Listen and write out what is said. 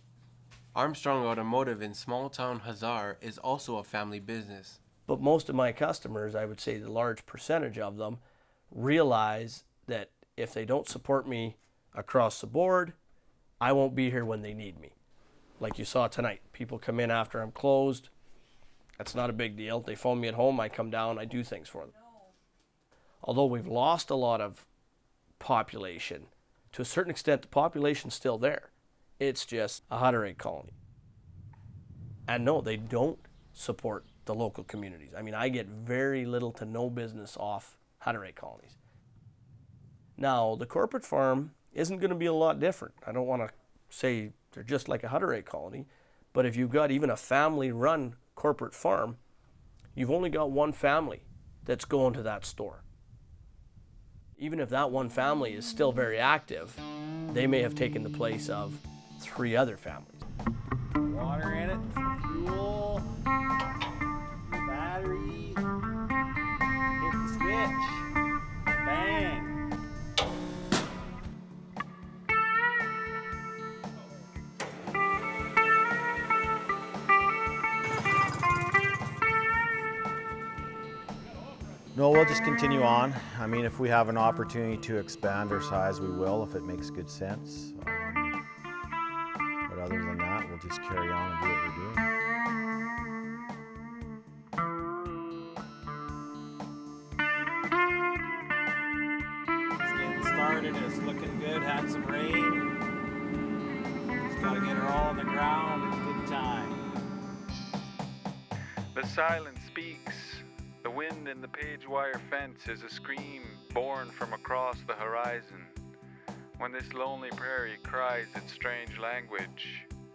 Armstrong Automotive in small town Hussar is also a family business. But most of my customers, I would say the large percentage of them, realize that if they don't support me across the board, I won't be here when they need me. Like you saw tonight, people come in after I'm closed. That's not a big deal. They phone me at home, I come down, I do things for them. Although we've lost a lot of population, to a certain extent, the population's still there. It's just a Hutterite colony. And no, they don't support the local communities. I mean, I get very little to no business off Hutterite colonies. Now, the corporate farm isn't going to be a lot different. I don't want to say they're just like a Hutterite colony, but if you've got even a family run corporate farm, you've only got one family that's going to that store. Even if that one family is still very active, they may have taken the place of three other families. Water in it, No, we'll just continue on. I mean, if we have an opportunity to expand our size, we will, if it makes good sense. Um, but other than that, we'll just carry on and do what we're doing. It's getting started, it's looking good, had some rain. Just gotta get her all on the ground in good time. The silence speaks in the page wire fence is a scream born from across the horizon. When this lonely prairie cries its strange language,